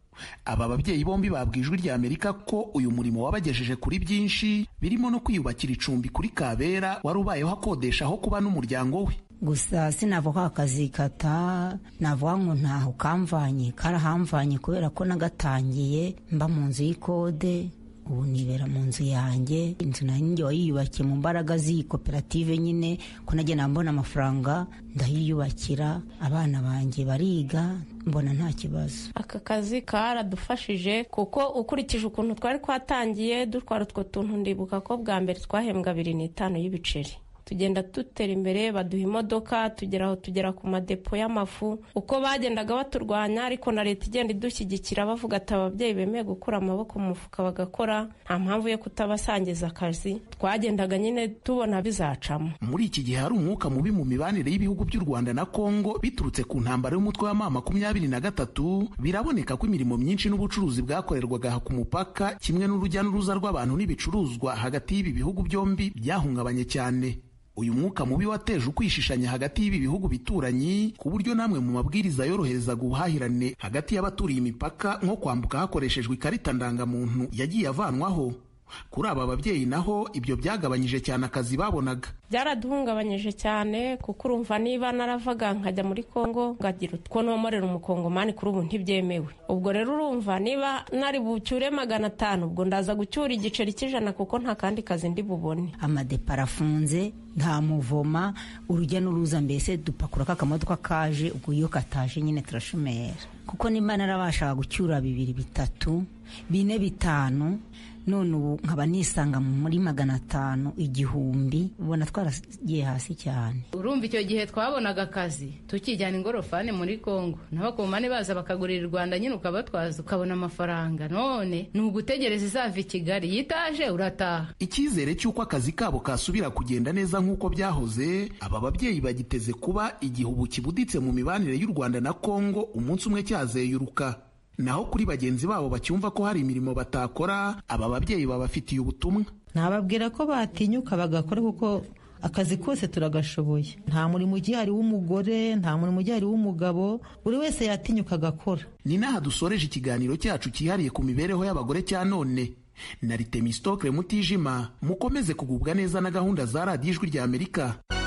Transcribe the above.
Aba babyeyi bombi babwiye ijwi rya amerika ko uyu murimo wabagejeje kuri byinshi birimo no kwiyubakira icumbi kuri kabera wari ubayeho akodesha aho kuba n'umuryango we. Gusa sinavuga akazi kata navuga ngo ntaho kamvanye karahamvanye kubera ko nagatangiye mba mu nzu y'ikode. Ubu nibera mu nzu yanjye. Inzu nanjye wayiyubakiye mu mbaraga z'iyi koperative nyine. Ko nagenda mbona amafaranga ndayiyubakira. Abana banjye bariga mbona nta kibazo. Aka kazi karadufashije kuko ukurikije ukuntu twari twatangiye dutwara utwo tuntu ndibuka ko bwa mbere twahembwa abiri n'itanu y'ibiceri. Tugenda dutera imbere baduha imodoka tugera aho tugera ku madepo y'amafu. Uko bagendaga baturwanya ariko na leta igenda idushyigikira bavuga ati ababyeyi bemeye gukura amaboko mu mufuka bagakora nta mpamvu yo kutabasangiza akazi. Twagendaga nyine tubona bizacamo. Muri iki gihe hari umwuka mubi mu mibanire y'ibihugu by'u rwanda na kongo biturutse ku ntambara y'umutwe wa ma makumyabiri na gatatu. Biraboneka ko imirimo myinshi n'ubucuruzi bwakorerwaga ku mupaka kimwe n'urujya n'uruza rw'abantu n'ibicuruzwa hagati y'ibi bihugu byombi byahungabanye cyane. Uyu mwuka mubi wateje ukwishishanya hagati y'ibi bihugu bituranyi ku buryo namwe mu mabwiriza yoroherezaga ubuhahirane hagati y'abaturiye imipaka nko kwambuka hakoreshejwe ikarita ndangamuntu yagiye avanwaho. Kuri aba babyeyi naho ibyo byagabanyije cyane akazi babonaga. Byaraduhungabanyije cyane kuko urumva niba naravaga nkajya muri kongo ngagira utwo nomorera umukongomani kuri ubu ntibyemewe. Ubwo rero urumva niba nari bucyure magana atanu ubwo ndaza gucyura igiceri cy'ijana kuko nta kandi kazi ndi bubone amadepo arafunze nta muvoma urujya n'uruza mbese dupakura k'akamodoka kaje ubwo iyo kataje nyine turashumera. Kuko nimba narabashaga gucyura bibiri bitatu bine bitanu none ubu nkaba nisanga muri magana atanu igihumbi ubona twaragiye hasi cyane. Urumva icyo gihe twabonaga akazi tukijyana ingorofani muri kongo n'abakomani baza bakagurira i rwanda nyine ukabatwaza ukabona amafaranga. None ni ugutegereza izava i kigali. Yitaje urataha. Icyizere cy'uko akazi kabo kasubira kugenda neza nk'uko byahoze aba babyeyi bagiteze kuba igihe ubu kibuditse mu mibanire y'u rwanda na kongo umunsi umwe cyazeyuruka. Naho kuri bagenzi babo bacyumva ko hari imirimo batakora aba babyeyi babafitiye ubutumwa. Nababwira ko batinyuka bagakora kuko akazi kose turagashoboye. Nta murimo ugihari w'umugore nta murimo ugihari w'umugabo buri wese yatinyuka agakora. Ni n'aha dusoreje ikiganiro cyacu cyihariye ku mibereho y'abagore cya none. Na ritemistokle mutijima mukomeze kugubwa neza na gahunda za radiyo ijwi rya amerika.